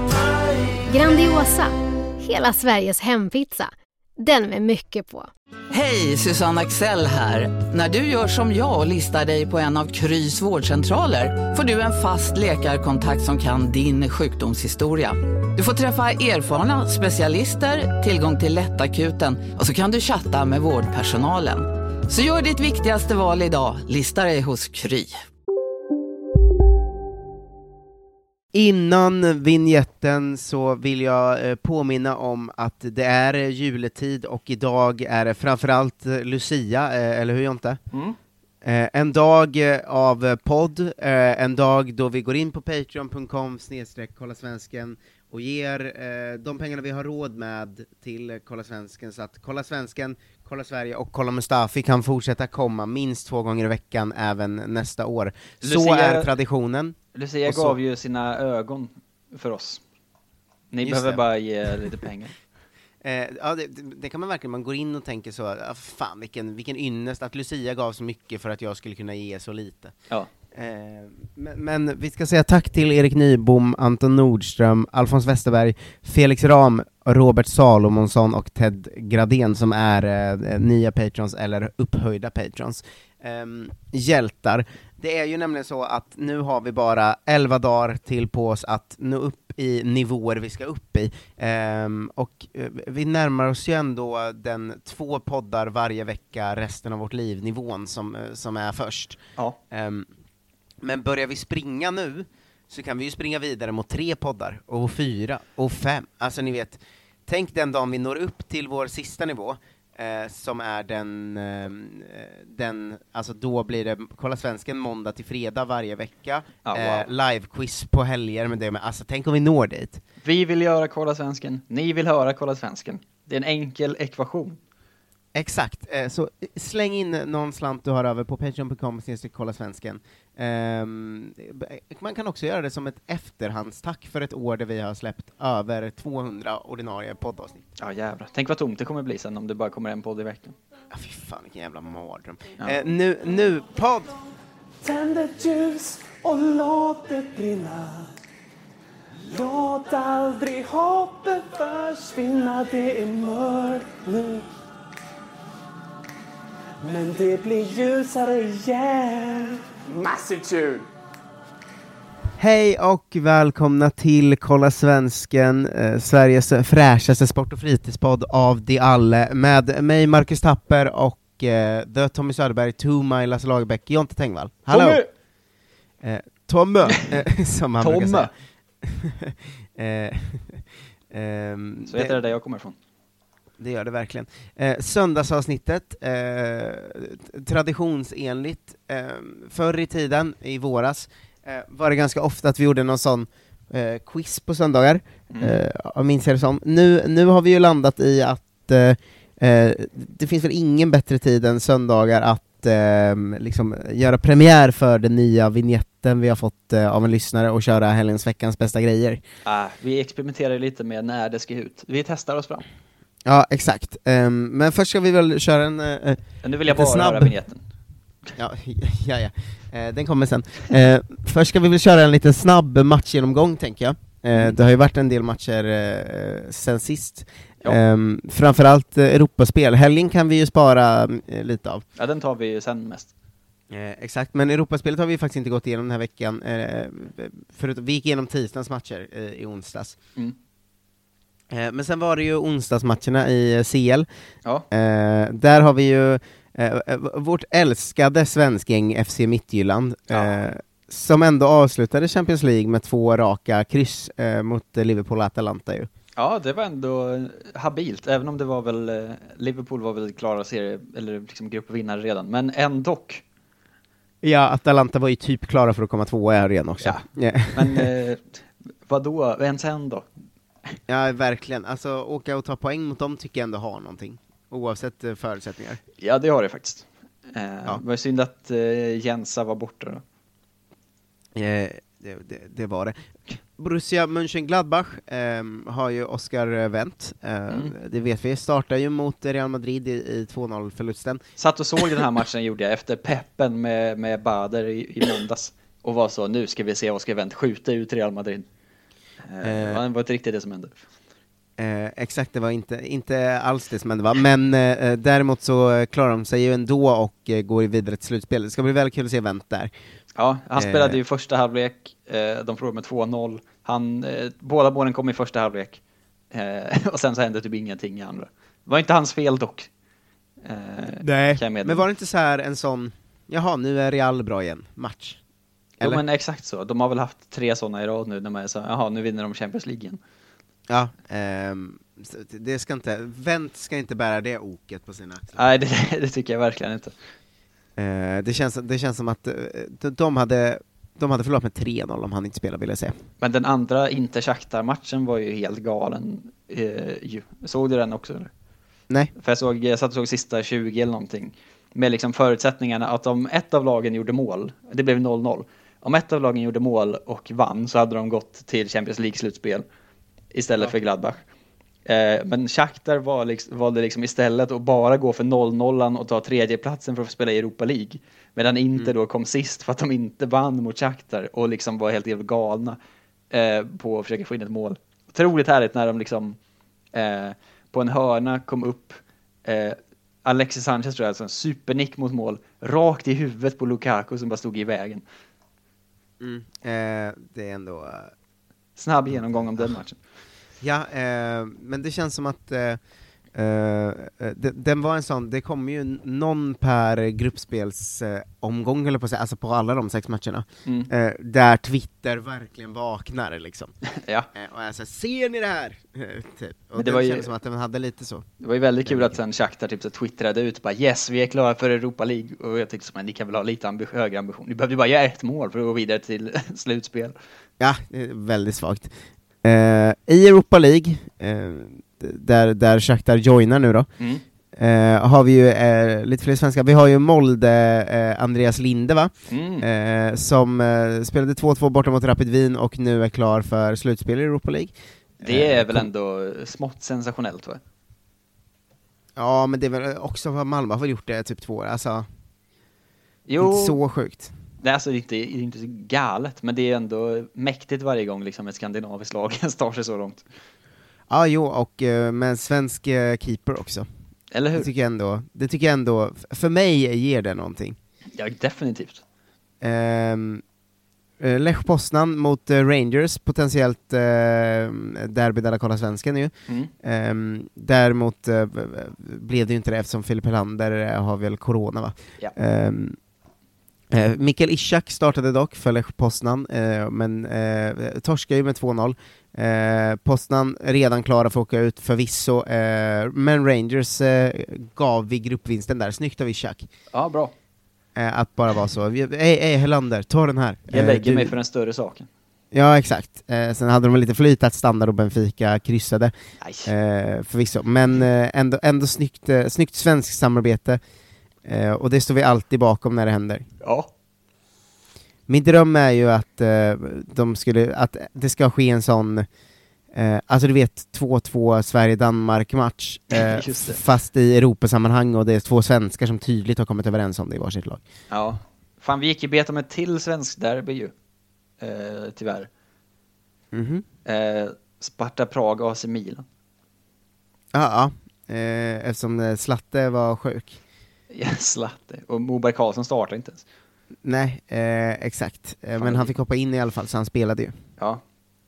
Grandiosa, hela Sveriges hempizza. Den med mycket på. Hej, Susanne Axel här. När du gör som jag och listar dig på en av Krys vårdcentraler får du en fast läkarkontakt som kan din sjukdomshistoria. Du får träffa erfarna specialister, tillgång till lättakuten och så kan du chatta med vårdpersonalen. Så gör ditt viktigaste val idag, lista dig hos Kry. Innan vignetten så vill jag eh, påminna om att det är juletid och idag är det framförallt Lucia, eh, eller hur Jonte? Eh, en dag av podd, en dag då vi går in på patreon.com snedstreck kolla svensken och ger de pengarna vi har råd med till Kolla Svensken, så att Kolla Svensken, Kolla Sverige och Kolla Mustafi kan fortsätta komma minst två gånger i veckan även nästa år. Så Lucia- är traditionen. Lucia så- gav ju sina ögon för oss. Ni Just behöver det. bara ge lite pengar. Eh, ja, det, det det kan man verkligen, man går in och tänker så, ah, fan vilken, vilken ynnest att Lucia gav så mycket för att jag skulle kunna ge så lite. Ja. Eh, men, men vi ska säga tack till Erik Nybom, Anton Nordström, Alfons Westerberg, Felix Ram, Robert Salomonsson och Ted Gradén som är eh, nya patrons eller upphöjda patrons. Ehm, hjältar. Det är ju nämligen så att nu har vi bara 11 dagar till på oss att nå upp i nivåer vi ska upp i. Ehm, och eh, vi närmar oss ju ändå den två poddar varje vecka resten av vårt liv-nivån som, eh, som är först. Ja. Ehm, men börjar vi springa nu, så kan vi ju springa vidare mot tre poddar, och fyra, och fem. Alltså ni vet, tänk den dagen vi når upp till vår sista nivå, eh, som är den, eh, den, alltså då blir det Kolla Svensken måndag till fredag varje vecka, Ja, wow. eh, live-quiz på helger med det med, alltså tänk om vi når dit. Vi vill göra Kolla Svensken, ni vill höra Kolla Svensken. Det är en enkel ekvation. Exakt, eh, så släng in någon slant du har över på patreon.com kolla svensken. B- man kan också göra det som ett efterhandstack för ett år där vi har släppt över 200 ordinarie poddavsnitt. Ja jävlar. Tänk vad tomt det kommer bli sen om det bara kommer en podd i veckan. Ja, fy fan vilken jävla mardröm. Ja. Eh, nu, nu, podd! Tänd ett ljus och låt det brinna Låt aldrig hoppet försvinna, det är mörkt nu Men det blir ljusare igen Massive tune! Hej och välkomna till Kolla Svensken, eh, Sveriges fräschaste sport och fritidspodd av de alle, med mig Marcus Tapper och eh, The Tommy Söderberg, Toma Lasse Lagerbäck, Jonte Tengvall. Hallå! Tommy! Eh, Tomme, eh, som han brukar Tomme! säga. eh, ehm, Så heter det där jag kommer ifrån. Det gör det verkligen. Eh, söndagsavsnittet, eh, traditionsenligt, eh, förr i tiden, i våras, eh, var det ganska ofta att vi gjorde någon sån eh, quiz på söndagar, Mm. eh, minns jag det som. Nu, nu har vi ju landat i att eh, eh, det finns väl ingen bättre tid än söndagar att liksom göra premiär för den nya vignetten vi har fått av en lyssnare och köra helgens veckans bästa grejer. Ah, vi experimenterar lite med när det ska ut. Vi testar oss fram. Ja, exakt. Ehm, men först ska vi väl köra en Men nu vill jag bara snabb. höra vignetten. Ja, ja, ja. Eh, den kommer sen. Eh, först ska vi väl köra en liten snabb matchgenomgång, tänker jag. Eh, det har ju varit en del matcher sen sist. Ja. Ehm, framförallt Europaspel. Helgen kan vi ju spara eh, lite av. Ja, den tar vi sen mest. Eh, exakt, men Europaspelet har vi faktiskt inte gått igenom den här veckan. Eh, förut, vi gick igenom tisdagens matcher eh, i onsdags. Mm. Eh, men sen var det ju onsdagsmatcherna i eh, CL. Ja. Eh, där har vi ju vårt älskade svenskgäng FC Midtjylland, Ja. som ändå avslutade Champions League med två raka kryss mot Liverpool och Atalanta ju. Ja, det var ändå habilt, även om det var väl, Liverpool var väl klara serie, eller liksom gruppvinnare redan, men ändå. Ja, Atalanta var ju typ klara för att komma tvåa här igen också. Ja. Men eh, Vadå, ens en då? Ja, verkligen. Alltså, åka och ta poäng mot dem tycker jag ändå har någonting. Oavsett eh, förutsättningar. Ja, det har det faktiskt. Eh, Ja. Det var synd att eh, Jensa var borta då. Eh, det, det, det var det. Borussia Mönchengladbach ehm, har ju Oscar Wendt, eh, Mm. det vet vi, startar ju mot Real Madrid i, i 2-0-förlusten. Satt och såg den här matchen gjorde jag efter peppen med, med Bader i, i måndags. Och var så, nu ska vi se Oscar Wendt skjuta ut Real Madrid. Eh, det var- det var inte riktigt det som hände. Eh, exakt, det var inte, inte alls det som hände va, men eh, däremot så klarar de sig ju ändå och eh, går vidare till slutspel. Det ska bli väldigt kul att se Wendt där. Ja, han Eh. spelade ju första halvlek, eh, de förlorade med 2-0. Han, eh, båda målen kom i första halvlek. Eh, och sen så hände typ ingenting i andra. Det var inte hans fel dock. Eh, Nej, men var det inte så här en sån, jaha, nu är Real bra igen, match? Jo Eller? men exakt så, de har väl haft tre sådana i rad nu när man är så, jaha nu vinner de Champions League igen. Ja, ehm, det ska inte, Wendt ska inte bära det oket på sina axlar. Nej det, det tycker jag verkligen inte. Eh, det, känns, det känns som att eh, de- de hade, de hade förlorat med 3-0 om han inte spelade vill jag säga. Men den andra inte shakhtar matchen var ju helt galen. Eh. Såg du den också eller? Nej. För jag, såg, jag satt och såg sista 20 eller någonting. Med liksom förutsättningarna att om ett av lagen gjorde mål, det blev 0-0. Om ett av lagen gjorde mål och vann så hade de gått till Champions League-slutspel istället för Gladbach. Eh, men Shakhtar var liksom, valde liksom istället att bara gå för 0-0 och ta tredjeplatsen för att spela i Europa League. Medan Inter då kom sist för att de inte vann mot Shakhtar och liksom var helt, helt galna eh, på att försöka få in ett mål. Otroligt härligt när de liksom eh, på en hörna kom upp Alexis Sanchez tror jag, alltså en supernick mot mål, rakt i huvudet på Lukaku som bara stod i vägen. Mm. Eh, det är ändå... eh, Snabb genomgång om den matchen. Ja, eh, men det känns som att eh, eh, det, den var en sån, det kommer ju någon per gruppspelsomgång, eh, omgång, eller på att säga, alltså på alla de sex matcherna, Mm. eh, där Twitter verkligen vaknar liksom. Ja. Och är såhär, ser ni det här? Typ. Och Men det det, var ju- känns som att den hade lite så. Det var ju väldigt kul att sen Shakhtar typ så twittrade ut bara yes, vi är klara för Europa League och jag tyckte som ni kan väl ha lite ambi- högre ambition. Ni behövde bara göra ett mål för att gå vidare till slutspel. Ja, väldigt svagt. I Europa League, där, där Shakhtar joinar nu då, Mm. eh, har vi ju eh, lite fler svenskar. Vi har ju Molde, eh, Andreas Linde va? Mm. Eh, som eh, spelade 2-2 borta mot Rapid Wien och nu är klar för slutspel i Europa League. Det är Eh, väl ändå smått sensationellt va? Ja, men det är väl också vad Malmö har gjort det typ två år, alltså, Jo, inte så sjukt. det är alltså inte, det är inte så galet, men det är ändå mäktigt varje gång liksom ett skandinaviskt lag tar sig så långt. Ja, jo, och eh, med en svensk eh, keeper också. Eller hur? Det tycker jag ändå, det tycker jag ändå, för mig ger det någonting. Ja, definitivt. Ehm, eh, Lech Poznan mot Rangers, potentiellt uh, derby där kolla svensken ju. Mm. Ehm, däremot b- blev det ju inte det eftersom Filip Helander har väl corona va? Ja. Ehm, eh, Mikael Ishak startade dock för Lech Poznan, eh, men uh, torskade ju med 2-0. Uh, Poznan redan klara för att åka ut förvisso, eh, men Rangers eh, gav vi gruppvinsten där, snyggt av Ishak. Ja, bra. Eh, att bara vara så, hej hey, Helander, ta den här. Jag Eh, lägger du- mig för den större saken. Ja, exakt. Eh, sen hade de lite flyt att Standard och Benfica kryssade, eh, förvisso. Men eh, ändå, ändå snyggt, eh, snyggt svenskt samarbete, eh, och det står vi alltid bakom när det händer. Ja. Min dröm är ju att, eh, de skulle, att det ska ske en sån, eh, alltså du vet 2-2 Sverige-Danmark-match, eh, fast i Europasammanhang och det är två svenskar som tydligt har kommit överens om det i varsitt lag. Ja. Fan, vi gick ju bet om ett till svensk derby ju. Eh, tyvärr. Mhm. Eh, Sparta Prag, AC Milan. Ja, ja. Eh, eftersom Slatte var sjuk. Slatte. Och Moberg Karlsson startade inte ens. Nej, eh, exakt. Eh, men han fick hoppa in i alla fall, så han spelade ju. Ja.